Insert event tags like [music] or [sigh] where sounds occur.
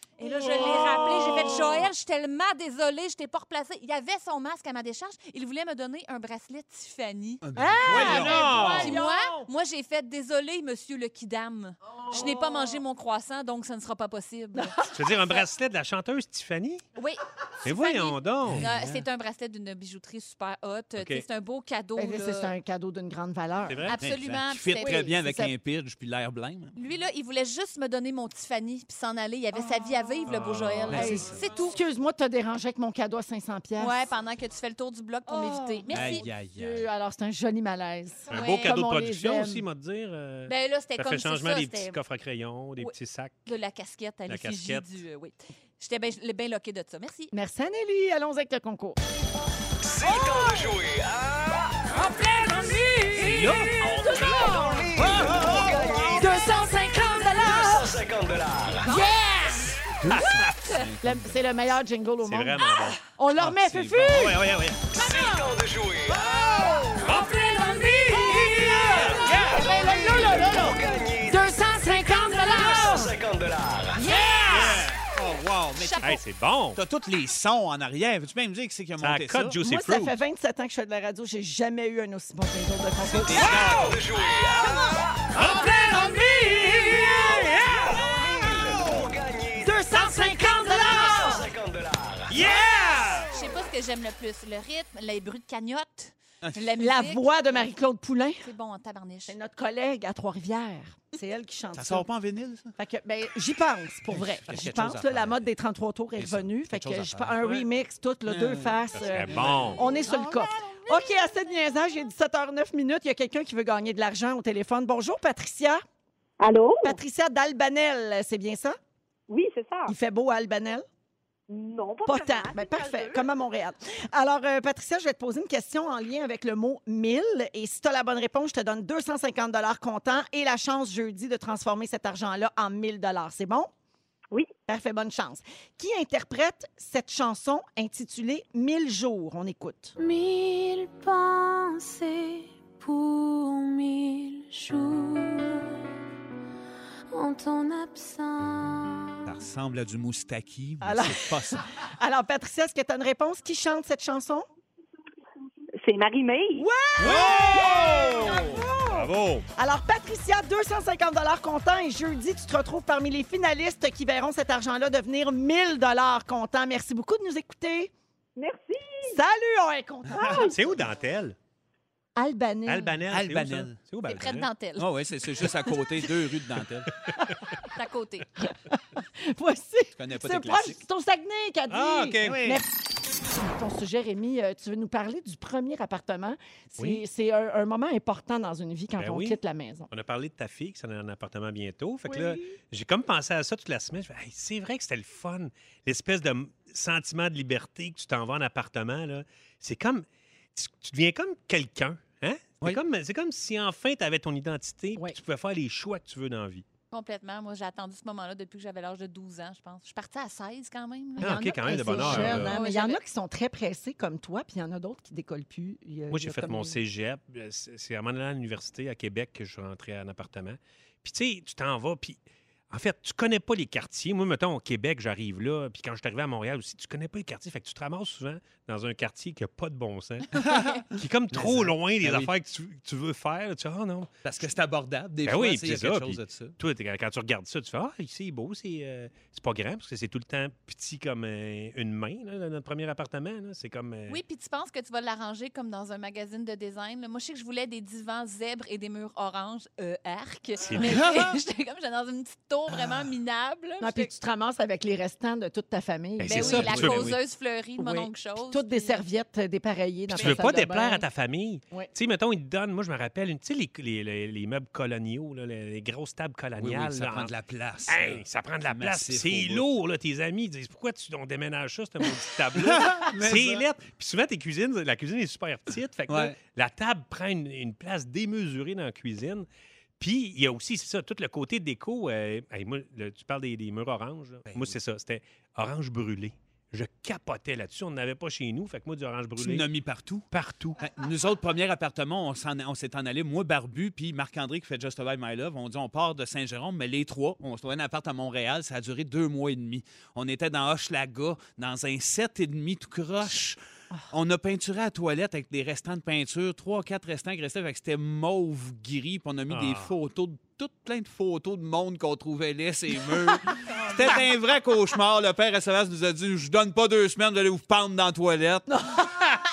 Et là, je l'ai rappelé. J'ai fait Joël, je suis tellement désolée, je t'ai pas replacée. Il y avait son masque à ma décharge. Il voulait me donner un bracelet Tiffany. Ah, ben, hein. voyons. Puis moi, moi j'ai fait désolé, monsieur le Kidam. Je n'ai pas mangé mon croissant, donc ça ne sera pas [laughs] possible. Je veux dire, un bracelet de la chanteuse Tiffany? Oui. Tiffany, Mais voyons donc! euh, C'est un bracelet d'une bijouterie super haute. C'est un beau cadeau. Ben là, là. c'est un cadeau d'une grande valeur. C'est vrai? Absolument. Tu fit Puis très c'est- bien avec ça- un pidge puis l'air blême. Lui, là, il voulait juste me donner mon Tiffany puis s'en aller. Il avait sa vie à vivre, le beau Joël. Ben, Hey, c'est ça. c'est tout. Excuse-moi de te déranger avec mon cadeau à 500 pièces. Ouais, pendant que tu fais le tour du bloc pour Oh. m'éviter. Merci. Aïe, aïe, aïe. Dieu, alors c'est un joli malaise. C'est un Ouais. beau cadeau de Comme on les production aime. aussi, m'a dire. euh, Ben là, c'était ça comme fait c'est changement ça, des c'était petits coffres à crayons, des Oui. petits sacs. de la casquette à La l'effigie casquette. du... euh, oui. J'étais bien bien loquée de ça. Merci. Merci, Anneli. Allons avec le concours. C'est le temps de jouer à... Là, on- Pour gagner 250 Le- C'est le meilleur jingle au C'est Ah, monde. vraiment bon. On le remet, c'est Fufu! bon. Ah! Ouais, ouais, ouais. C'est le temps de jouer à... Ben là, là, là, là, là. Pour gagner 250 250 Oh, wow. Mais t'as- Hey, c'est bon! t'as tous les sons en arrière. Veux-tu même dire qui c'est qui a Ça monté ça? cote Juicy Moi, ça Fruit. fait 27 ans que je fais de la radio. J'ai jamais eu un aussi bon jingle de concours. Des gars, de jouer à... Pour gagner 250 Je sais pas ce que j'aime le plus. Le rythme, les bruits de cagnotte, Ah. la musique. La voix Ben, de Marie-Claude Poulain. C'est bon en tabarniche. C'est notre collègue à Trois-Rivières. C'est elle qui chante Ça ça. sort pas en vinyle, ça? Fait que, ben, j'y pense, pour vrai. Il y a J'y quelque chose pense. à là, faire. la mode des 33 tours est C'est ça. revenue. Fait Quelque chose que à je faire. pense un Ouais. remix, toutes, les Ouais. Hum. deux faces. Ça serait euh, bon. On est sur le cas. OK, assez de niaisage. Il est 17h09 minutes. Il y a quelqu'un qui veut gagner de l'argent au téléphone. Bonjour, Patricia. Allô? Patricia d'Albanel, c'est bien ça? Oui, c'est ça. Il fait beau à Albanel? Non, pas, Pas vraiment, tant. Ben, c'est parfait, gazeux. comme à Montréal. Alors, euh, Patricia, je vais te poser une question en lien avec le mot 1000. Et si tu as la bonne réponse, je te donne 250 comptant et la chance jeudi de transformer cet argent-là en 1000 C'est bon? Oui. Parfait, bonne chance. Qui interprète cette chanson intitulée 1000 jours? On écoute. Mille pensées pour mille jours en ton absence. Ça ressemble à du moustaki, mais Alors- c'est pas ça. Alors, Patricia, est-ce que tu as une réponse? Qui chante cette chanson? C'est Marie-May. Bravo! Alors, Patricia, 250 comptant et jeudi, tu te retrouves parmi les finalistes qui verront cet argent-là devenir 1000 comptant. Merci beaucoup de nous écouter. Merci. Salut, on est content. C'est où Dentelle? Albanais. Albanel. c'est où, ça? Albanel. C'est où Mm. C'est près de Albanel? dentelle, Ah oui, c'est c'est juste à côté, deux rues de dentelle. c'est à côté. Voici. Je connais pas tes C'est proche, classiques. c'est au Saguenay qu'a dit. Ah, OK. Mais- Ton sujet, Rémi, euh, tu veux nous parler du premier appartement. C'est Oui. c'est un, un moment important dans une vie quand Ben on oui. quitte la maison. On a parlé de ta fille qui s'en a un appartement bientôt. Fait que là, j'ai comme pensé à ça toute la semaine. Je fais, Hey, c'est vrai que c'était le fun. L'espèce de m- sentiment de liberté que tu t'en vas en appartement, là. C'est comme. Tu, tu deviens comme quelqu'un. Hein? Oui. C'est, comme, c'est comme si enfin tu avais ton identité et Oui. tu pouvais faire les choix que tu veux dans la vie. Complètement. Moi, j'ai attendu ce moment-là depuis que j'avais l'âge de 12 ans, je pense. Je suis partie à 16 quand même. là. Ah, Il y en OK, a- quand même, de c'est bonheur. euh, jeune, là. hein, Ouais, mais il y en a j'avais- qui sont très pressés comme toi, puis il y en a d'autres qui décollent plus. Il y a- Moi, il y j'ai a fait comme mon une- cégep. Euh, C'est c'est en m'en allant à l'université à Québec que je suis rentré à un appartement. Puis, tu sais, tu t'en vas, puis... En fait, tu connais pas les quartiers. Moi, mettons, au Québec, j'arrive là, puis quand je suis arrivé à Montréal aussi, tu connais pas les quartiers. Fait que tu te ramasses souvent dans un quartier qui a pas de bon sens, qui est comme trop loin des Ben oui. affaires que, tu, que tu veux faire. Tu fais, ah non. Parce que c'est abordable, des Ben fois, oui, tu sais, il y a puis c'est quelque ça, chose puis- de ça. Toi, t'es- quand tu regardes ça, tu fais, ah, ici, c'est beau, c'est euh, c'est pas grand, parce que c'est tout le temps petit comme euh, une main, là, dans notre premier appartement. là. C'est comme... euh, Oui, puis tu penses que tu vas l'arranger comme dans un magazine de design. là. Moi, je sais que je voulais des divans zèbres et des murs orange euh, arc. Mais [laughs] j'étais comme j'étais dans une petite tour Ah. vraiment minable. là. Non, Ah, puis J'étais- tu te ramasses avec les restants de toute ta famille. Ben, Ben c'est oui, ça, la puis tu- causeuse fleurie de mon Oui. oncle Puis chose. toutes des puis- serviettes euh, dépareillées dans ta Puis tu veux salle pas de déplaire bain. à ta famille. Ouais. Tu sais, mettons, ils te donnent, moi, je me rappelle, une- tu sais, les, les- les- les meubles coloniaux, là, les, les grosses tables Oui, coloniales. oui, ça là, prend en- de la place. Hey, là. ça prend de la place. Massif puis C'est au bout. lourd, là. Tes amis ils disent Pourquoi tu on déménage ça, ce petit [laughs] tableau-là Mais C'est ça- lettre. Puis souvent, tes cuisines, la cuisine est super petite. Fait que là, Ouais. la table prend une, une place démesurée dans la cuisine. Puis il y a aussi, c'est ça, tout le côté déco. euh, hey, moi, le- tu parles des, des murs orange. là. Ben moi, oui. c'est ça. C'était orange brûlé. Je capotais là-dessus. On n'avait pas chez nous. Fait que moi, du orange Tu brûlé. l'as mis partout. Partout. Hey, Ben, Nous autres, premier appartement, on s'en- on s'est en allé, moi, Barbu, puis Marc-André qui fait Just Survive My Love. On dit, on part de Saint-Jérôme, mais les trois, on se trouvait un appart à Montréal. Ça a duré deux mois et demi. On était dans Hochelaga, dans un set et demi tout croche. On a peinturé la toilette avec des restants de peinture, trois, quatre restants qui restaient, fait que c'était mauve gris, puis on a mis des Ah. photos, de- toutes plein de photos de monde qu'on trouvait laid, ces murs. C'était un vrai cauchemar. Le père SOS nous a dit Je donne pas deux semaines, vous allez vous pendre dans la toilette.